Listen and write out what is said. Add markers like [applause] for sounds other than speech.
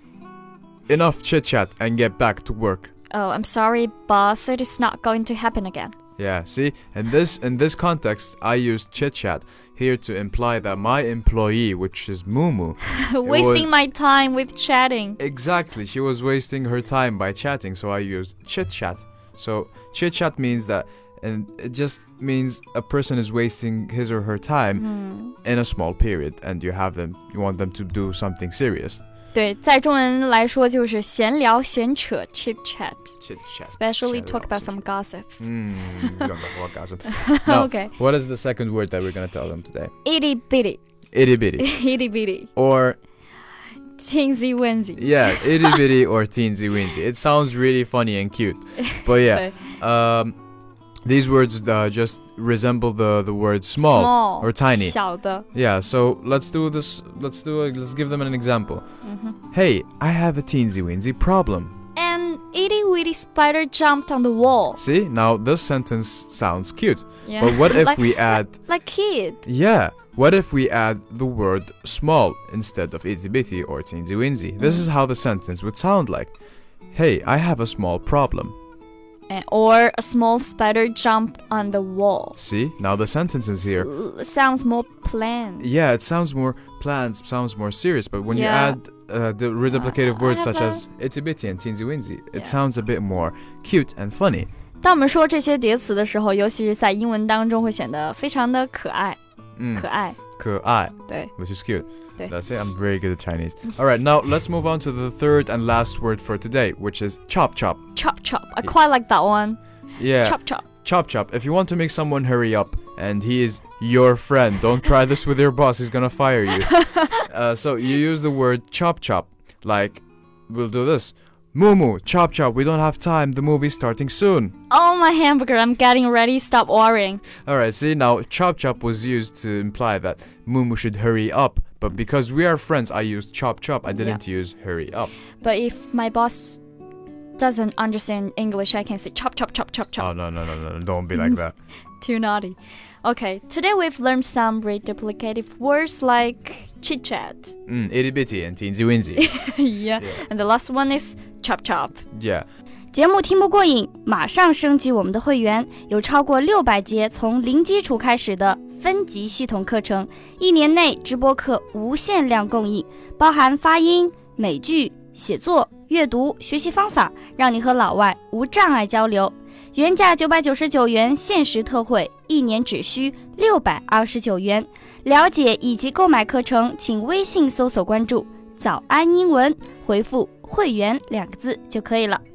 Enough chit chat and get back to work. Oh, I'm sorry, boss. It is not going to happen again. [laughs] Yeah, see, in this in this context, I use chit chat here to imply that my employee, which is Mumu, Wasting my time with chatting. exactly, she was wasting her time by chatting, so I used chit chat. So chit chat means that, and it just means a person is wasting his or her time 嗯， in a small period, and you have them, you want them to do something serious. 对，在中文来说就是闲聊、闲扯 （chit chat）。 Chit chat. Especially talk about some some. gossip. [laughs] Mm, we don't talk about gossip. Now, okay. What is the second word that we're gonna tell them today? Itty bitty. [laughs] Itty bitty. Itty bitty. Or Teensy winsy. [laughs] Yeah, itty bitty or teensy weensy. It sounds really funny and cute, but [laughs] yeah, um, these words uh, just resemble the the word small, Small. or tiny. 小的。 Yeah, so let's do this. Let's do. A, let's give them an example. 嗯哼。 Hey, I have a teensy weensy problem. An itty bitty spider jumped on the wall. See, now this sentence sounds cute, Yeah. but [laughs] what if like, we add? like kid? Yeah, what if we add the word small instead of itty bitty or teensy weensy? Mm. This is how the sentence would sound like. Hey, I have a small problem. And- Or a small spider jumped on the wall. See, now the sentence is here. S- sounds more planned. Yeah, it sounds more planned, sounds more serious, but when Yeah. you add uh, the reduplicative Uh, words I such have as itty bitty and teensy weensy, Yeah. it sounds a bit more cute and funny. 当我们说这些叠词的时候，尤其是在英文当中，会显得非常的可爱， Mm. 可爱。可爱,对， which is cute. 对。 That's it, I'm very good at Chinese. Alright, now let's move on to the third and last word for today, which is chop chop. chop chop. I quite like that one. Yeah, Chop chop. chop chop. If you want to make someone hurry up and he is your friend, don't try this with your boss, he's gonna fire you. Uh, so you use the word chop chop. Like, we'll do this. Mumu, chop chop, we don't have time. The movie's starting soon. oh my hamburger! I'm getting ready. Stop worrying. Alright, see, now chop chop was used to imply that Mumu should hurry up. But because we are friends, I used chop chop. I didn't use hurry up. But if my boss doesn't understand English, I can say chop chop chop chop chop. Oh, no, no, no, no, no. Don't be like that. Too naughty. Okay, today we've learned some reduplicative words like chit chat. Mm, itty bitty and teensy weensy. [laughs] yeah. Yeah. And the last one is chop chop. Yeah. 节目听不过瘾，马上升级我们的会员，有超过六百节从零基础开始的分级系统课程，一年内直播课无限量供应，包含发音、美剧、写作、阅读、学习方法，让你和老外无障碍交流。原价九百九十九元，限时特惠，一年只需六百二十九元。了解以及购买课程，请微信搜索关注“早安英文”，回复“会员”两个字就可以了。